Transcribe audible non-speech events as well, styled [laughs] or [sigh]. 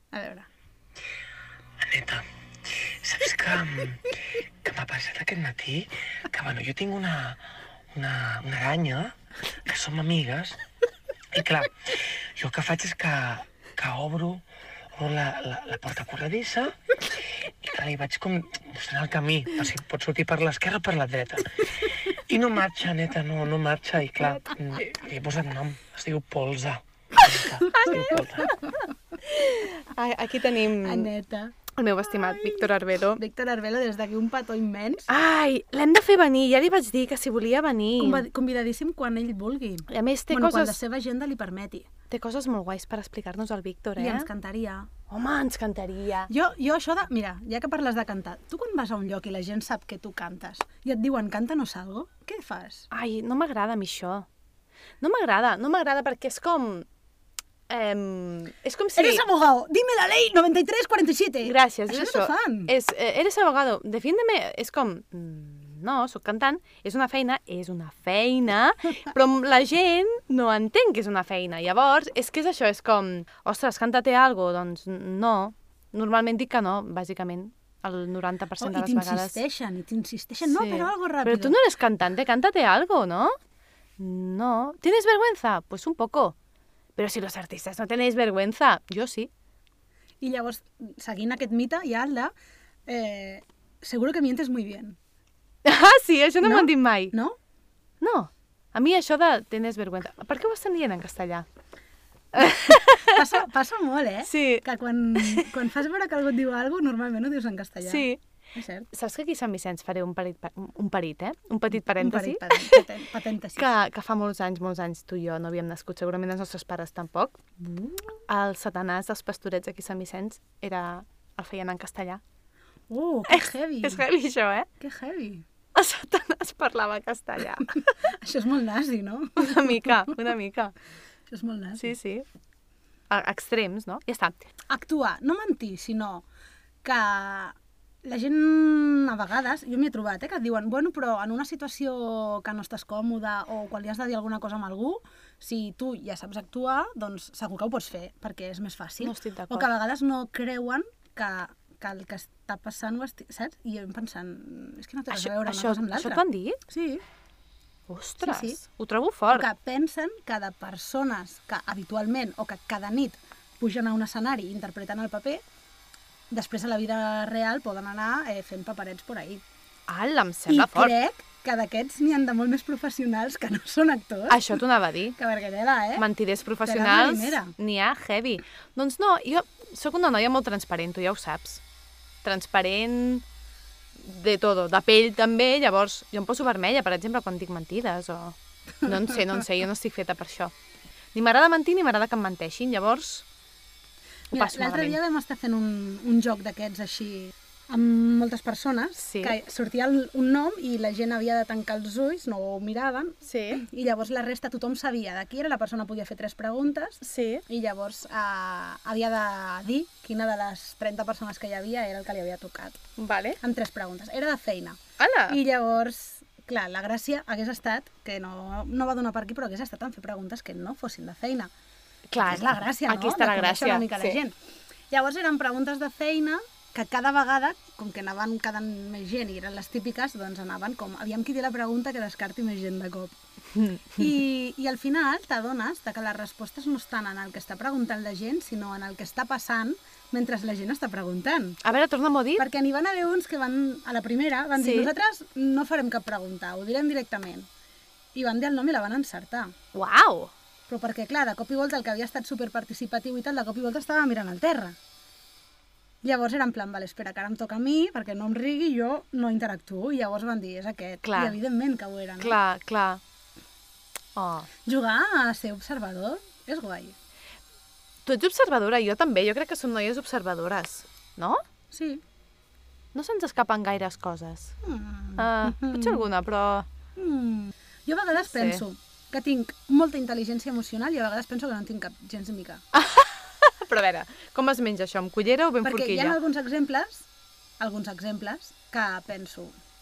A veure. Aneta, saps que, que m'ha passat aquest matí? Que, bueno, jo tinc una, una, una aranya, que som amigues, i clar, jo el que faig és que, que obro, obro la, la, la porta corredissa i que li vaig com mostrant el camí, o sigui, pot sortir per l'esquerra o per la dreta. I no marxa, neta, no, no marxa, i clar, li li he posat nom, es diu Polsa. Es diu Polsa. Ai, aquí tenim Aneta. el meu estimat Víctor Arbedo. Víctor Arbelo, des d'aquí un petó immens. Ai, l'hem de fer venir. Ja li vaig dir que si volia venir. Conva- Convidadíssim quan ell vulgui. I a més té, bueno, quan la coses, seva agenda li permeti. té coses molt guais per explicar-nos al Víctor, I eh? ens cantaria. Home, ens cantaria. Jo, jo això de... Mira, ja que parles de cantar, tu quan vas a un lloc i la gent sap que tu cantes i et diuen canta no salgo, què fas? Ai, no m'agrada a mi això. No m'agrada, no m'agrada perquè és com... Ehm, és com si... Eres abogado, dime la ley 9347. Gràcies, això és és això. fan. És, eh, eres abogado, defiéndeme, és com... mm, No, sóc cantant, és una feina, és una [laughs] feina, però la gent no entén que és una feina. Llavors, és que és això, és com, ostres, canta-te algo, doncs no. Normalment dic que no, bàsicament, el 90% Oh, I de les vegades. t'insisteixen, i t'insisteixen. No, però algo rápido. Pero tú no eres cantante, cántate algo, ¿no? No. ¿Tienes vergüenza? Pues un poco. Pero si los artistas no tenéis vergüenza, yo sí. [laughs] I llavors, seguint aquest mite, hi ha el de... Eh, seguro que mientes muy bien, Ah, sí, això no, no? m'ho han dit mai. No. no? A mi això de tienes vergüenza... Per què ho estan dient en castellà? Passa, passa molt, eh? Sí. Que quan, quan fas veure que algú et diu alguna cosa, normalment ho dius en castellà. Sí. És cert. Saps que aquí a Sant Vicenç faré un parit, un parit eh? Un petit parèntesi. Un parit, patent, patèntesi. [laughs] que, que fa molts anys, molts anys, tu i jo no havíem nascut, segurament els nostres pares tampoc. Mm. El satanàs dels pastorets aquí a Sant Vicenç era, el feien en castellà. Oh, que heavy. És heavy això, eh? Que heavy. El Satanàs parlava castellà. Això és molt nazi, no? Una mica, una mica. Això és molt nazi. Sí, sí. A extrems, no? Ja està. Actuar, no mentir, sinó que la gent a vegades, jo m'hi he trobat, eh, que et diuen, bueno, però en una situació que no estàs còmoda o quan li has de dir alguna cosa a algú, si tu ja saps actuar, doncs segur que ho pots fer, perquè és més fàcil. No estic d'acord. o que a vegades no creuen que, que el que està passant ho esti... saps? I jo em pensant, és que no té res Això, a veure una això, cosa amb això l'altra. t'ho han dit? Sí. Ostres, Sí, sí. ho trobo o fort. que pensen que de persones que habitualment o que cada nit pugen a un escenari i interpreten el paper, després a la vida real poden anar eh, fent paperets por ahí. Ala, em I sembla fort. crec que d'aquests n'hi han de molt més professionals que no són actors. Això t'ho anava a dir. Que vergadela, eh? Mentiders Te la professionals, marinera. n'hi ha heavy. Doncs no, jo sóc una noia molt transparent, tu ja ho saps. Transparent de todo, de pell també, llavors jo em poso vermella, per exemple, quan dic mentides o... No en sé, no en sé, jo no estic feta per això. Ni m'agrada mentir ni m'agrada que em menteixin, llavors ho Mira, passo L'altre dia malament. vam estar fent un, un joc d'aquests així amb moltes persones, Sí. que sortia el, un nom i la gent havia de tancar els ulls, no ho miraven, Sí, i llavors la resta tothom sabia de qui era, la persona podia fer tres preguntes, sí. I llavors eh, havia de dir quina de les 30 persones que hi havia era el que li havia tocat, Vale. amb tres preguntes. Era de feina. Ala! I llavors, clar, la gràcia hagués estat, que no, no va donar per aquí, però hagués estat en fer preguntes que no fossin de feina. Ah, clar, és la gràcia, no? aquí Aquí està de la conèixer gràcia. Una mica la gent. Llavors eren preguntes de feina que cada vegada, com que anaven quedant més gent i eren les típiques, doncs anaven com, aviam qui té la pregunta que descarti més gent de [laughs] cop. I, i al final t'adones de que les respostes no estan en el que està preguntant la gent, sinó en el que està passant mentre la gent està preguntant. A veure, torna'm a dir. Perquè n'hi van haver uns que van, a la primera, van dir, Sí. nosaltres no farem cap pregunta, ho direm directament. I van dir el nom i la van encertar. Uau! Però perquè, clar, de cop i volta el que havia estat superparticipatiu i tal, de cop i volta estava mirant al terra. Llavors era en plan, vale, espera, que ara em toca a mi, perquè no em rigui, jo no interactuo. I llavors van dir, és aquest. Clar. I evidentment que ho era, no? Clar, clar. Oh. Jugar a ser observador és guai. Tu ets observadora, jo també. Jo crec que som noies observadores, no? Sí. No se'ns escapen gaires coses. Mm. Uh, potser alguna, però... [laughs] Mm. Jo Jo a vegades sé. penso que tinc molta intel·ligència emocional i a vegades penso que no en tinc cap gens ni mica. Però a veure, com es menja això? Amb cullera o ben Perquè hi forquilla? ha alguns exemples, alguns exemples que penso,